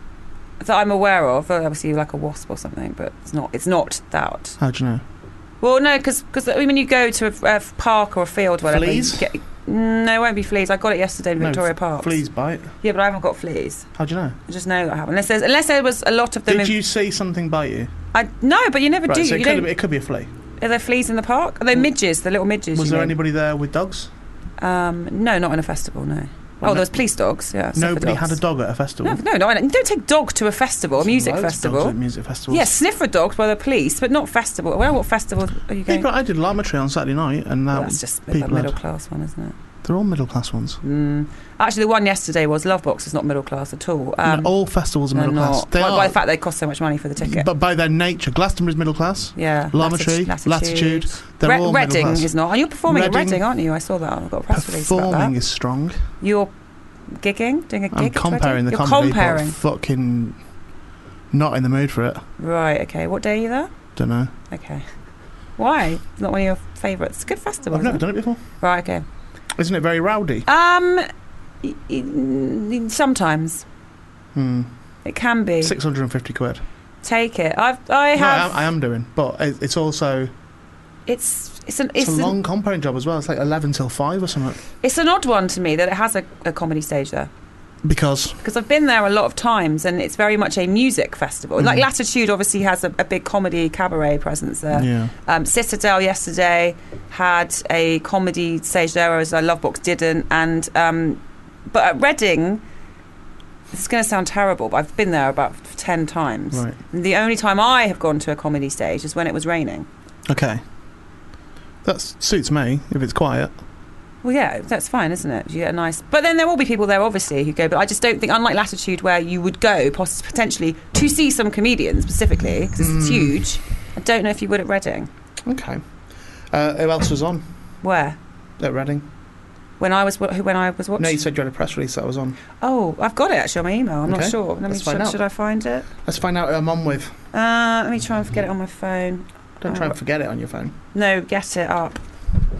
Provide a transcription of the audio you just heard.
That I'm aware of. Obviously, like a wasp or something, but it's not. It's not that. How do you know? Well, no, because when you go to a, a park or a field, whatever, you Fleas? get- no, it won't be fleas. I got it yesterday in No, Victoria f- Park. Fleas bite. Yeah, but I haven't got fleas. How do you know? I just know that happened. Unless, there's, unless there was a lot of them. Did in, you see something bite you? I no, but you never Right, do. so it you could, have don't. been- it could be a flea. Are there fleas in the park? Are they midges? The little midges. Was you there know? anybody there with dogs? Um, no, not in a festival. No. Well, no- oh, there was police dogs. Yeah. suffer Nobody dogs. had a dog at a festival. No, no, no. I- You don't take dog to a festival, a music Loads of dogs festival. at music festivals. Yes, sniffer dogs by the police, but not festival. Well, what festival are you going? People, I did Lavatory on Saturday night, and that Well, that's just the people eh? had- middle class one, isn't it? they're all middle class ones. Mm. Actually, the one yesterday was Lovebox is not middle class at all. Um, all festivals are they're middle class. not. They by, are, by the fact they cost so much money for the ticket. but by their nature, Glastonbury's middle class. yeah, Lavatory, Lati- Latitude, they're Re- all middle Reading class. is not. And you're performing at Reading- Reading, aren't you? I saw that. I've got a press release about Performing that. is strong. You're gigging, doing a gig. I'm at comparing Reading? the You're comedy, comparing. but fucking not in the mood for it. Right. Okay. What day are you there? Don't know. Okay. Why? It's not one of your favourites. It's a good festival. I've never isn't done it before. it? Right. Okay. Isn't it very rowdy? Um, y- y- sometimes Hmm. it can be. Six hundred and fifty quid. Take it. I've. I No, I have. am, I am doing, but it- it's also It's. It's an. it's, It's, a an, long comparing job as well. It's like eleven till five or something. it's an odd one to me that it has a, a comedy stage there Because because I've been there a lot of times and it's very much a music festival. Like Mhm. Latitude obviously has a, a big comedy cabaret presence there. yeah, Um, Citadel yesterday had a comedy stage there, whereas I Love Box didn't. And um, but at Reading, this is going to sound terrible, but I've been there about ten times. right, And The only time I have gone to a comedy stage is when it was raining. okay. That suits me if it's quiet. Well, yeah, that's fine, isn't it? You get a nice. But then there will be people there, obviously, who go. But I just don't think, unlike Latitude, where you would go poss- potentially to see some comedians specifically, because it's Mm. huge. I don't know if you would at Reading. Okay. Uh, who else was on Where at Reading? when I was wa- who- when I was watching. No, you said you had a press release that was on. Oh, I've got it actually on my email. I'm Okay, not sure. Let me let's find should, out. should I find it? Let's find out who I'm on with. Uh, let me try and get it on my phone. Don't Uh, try and forget it on your phone. No, get it up.